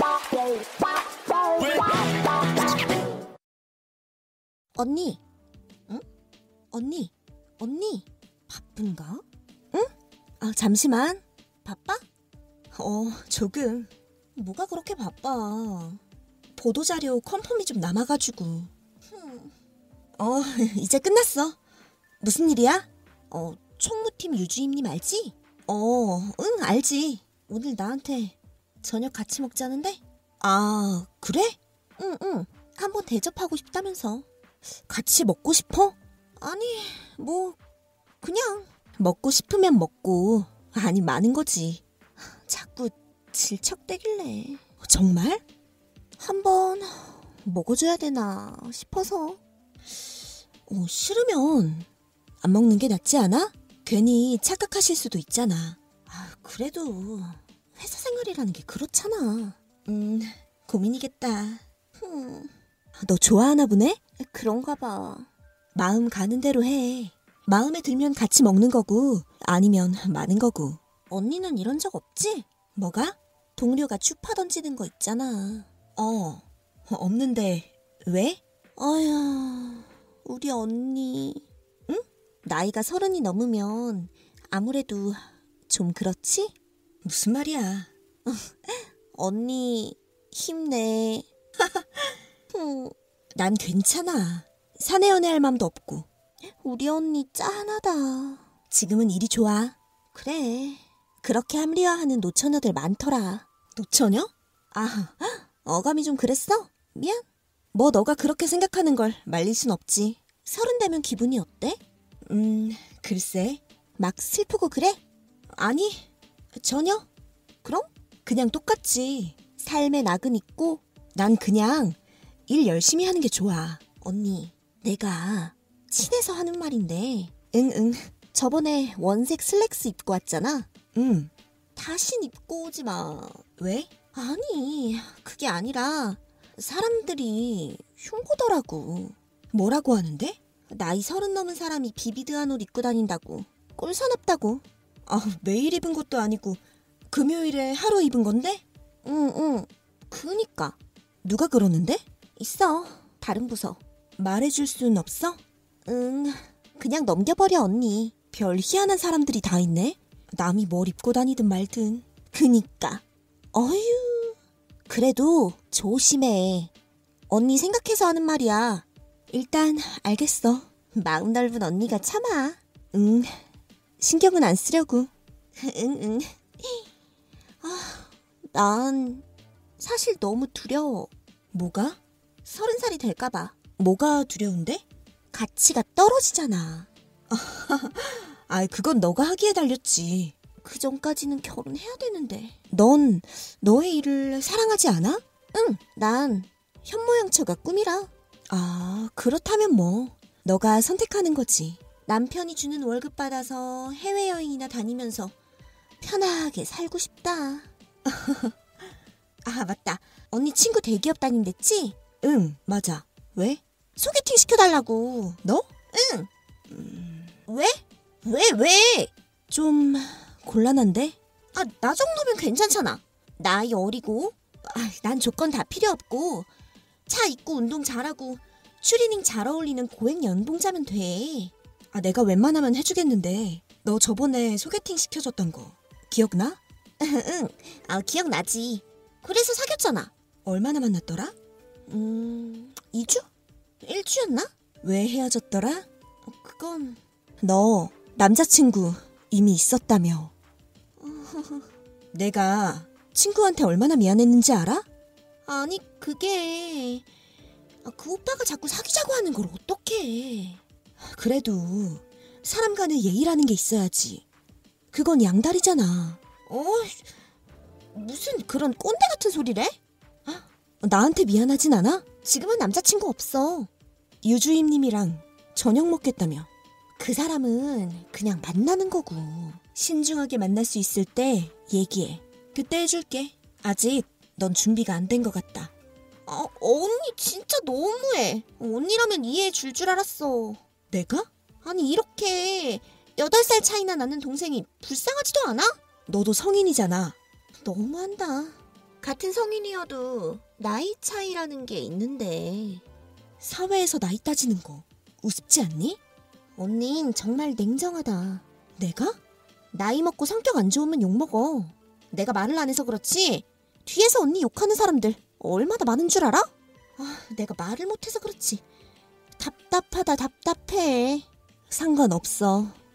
언니. 응? 언니. 언니. 바쁜가? 응? 아, 잠시만. 바빠? 어, 조금. 뭐가 그렇게 바빠. 보도자료 컴펌이 좀 남아가지고. 흠. 어, 이제 끝났어. 무슨 일이야? 어, 총무팀 유주임님 알지? 어, 응, 알지. 오늘 나한테 저녁 같이 먹자는데? 아, 그래? 응, 응. 한번 대접하고 싶다면서. 같이 먹고 싶어? 아니, 뭐, 그냥. 먹고 싶으면 먹고. 아니, 많은 거지. 자꾸 질척대길래. 정말? 한번 먹어줘야 되나 싶어서. 오, 싫으면 안 먹는 게 낫지 않아? 괜히 착각하실 수도 있잖아. 아, 그래도 회사 생활이라는 게 그렇잖아. 음, 고민이겠다. 흠. 너 좋아하나 보네? 그런가 봐. 마음 가는 대로 해. 마음에 들면 같이 먹는 거고, 아니면 많은 거고. 언니는 이런 적 없지? 뭐가? 동료가 추파 던지는 거 있잖아. 어, 없는데, 왜? 아휴, 우리 언니. 응? 나이가 서른이 넘으면 아무래도 좀 그렇지? 무슨 말이야. 언니, 힘내. 흠, 뭐, 난 괜찮아. 사내 연애할 맘도 없고. 우리 언니 짠하다. 지금은 일이 좋아. 그래. 그렇게 합리화하는 노처녀들 많더라. 노처녀? 아, 어감이 좀 그랬어? 미안. 뭐 너가 그렇게 생각하는 걸 말릴 순 없지. 서른 되면 기분이 어때? 음, 글쎄. 막 슬프고 그래? 아니, 전혀. 그럼? 그냥 똑같지. 삶의 낙은 있고, 난 그냥 일 열심히 하는 게 좋아. 언니, 내가 친해서 하는 말인데. 응, 응. 저번에 원색 슬랙스 입고 왔잖아. 응. 다신 입고 오지 마. 왜? 아니, 그게 아니라 사람들이 흉보더라고. 뭐라고 하는데? 나이 서른 넘은 사람이 비비드한 옷 입고 다닌다고. 꼴사납다고. 아, 매일 입은 것도 아니고 금요일에 하루 입은 건데? 응, 응. 그니까. 누가 그러는데? 있어. 다른 부서. 말해줄 순 없어? 응. 그냥 넘겨버려, 언니. 별 희한한 사람들이 다 있네. 남이 뭘 입고 다니든 말든. 그니까. 어휴. 그래도 조심해. 언니 생각해서 하는 말이야. 일단 알겠어. 마음 넓은 언니가 참아. 응. 신경은 안 쓰려고. 응, 응. 아, 난 사실 너무 두려워. 뭐가? 서른 살이 될까봐. 뭐가 두려운데? 가치가 떨어지잖아. 아, 그건 너가 하기에 달렸지. 그 전까지는 결혼해야 되는데. 넌 너의 일을 사랑하지 않아? 응, 난 현모양처가 꿈이라. 아, 그렇다면 뭐. 너가 선택하는 거지. 남편이 주는 월급 받아서 해외여행이나 다니면서 편하게 살고 싶다. 아, 맞다. 언니 친구 대기업 다닌댔지? 응, 맞아. 왜? 소개팅 시켜달라고. 너? 응. 음, 왜? 왜, 왜? 좀 곤란한데? 아, 나 정도면 괜찮잖아. 나이 어리고, 아, 난 조건 다 필요 없고, 차 입고 운동 잘하고, 추리닝 잘 어울리는 고액 연봉자면 돼. 아, 내가 웬만하면 해주겠는데, 너 저번에 소개팅 시켜줬던 거 기억나? 응, 아, 기억나지. 그래서 사귀었잖아. 얼마나 만났더라? 음, 2주? 1주였나? 왜 헤어졌더라? 그건 너 남자친구 이미 있었다며. 내가 친구한테 얼마나 미안했는지 알아? 아니 그게 아, 그 오빠가 자꾸 사귀자고 하는 걸 어떡해. 그래도 사람 간의 예의라는 게 있어야지. 그건 양다리잖아. 어, 무슨 그런 꼰대 같은 소리래? 아, 나한테 미안하진 않아? 지금은 남자친구 없어. 유주임님이랑 저녁 먹겠다며. 그 사람은 그냥 만나는 거고. 신중하게 만날 수 있을 때 얘기해. 그때 해줄게. 아직 넌 준비가 안 된 것 같다. 아, 언니 진짜 너무해. 언니라면 이해해 줄 줄 알았어. 내가? 아니 이렇게 8살 차이나 나는 동생이 불쌍하지도 않아? 너도 성인이잖아. 너무한다. 같은 성인이어도 나이 차이라는 게 있는데 사회에서 나이 따지는 거 우습지 않니? 언닌 정말 냉정하다. 내가? 나이 먹고 성격 안 좋으면 욕먹어. 내가 말을 안 해서 그렇지. 뒤에서 언니 욕하는 사람들 얼마나 많은 줄 알아? 아, 내가 말을 못해서 그렇지. 답답하다, 답답해. 상관없어.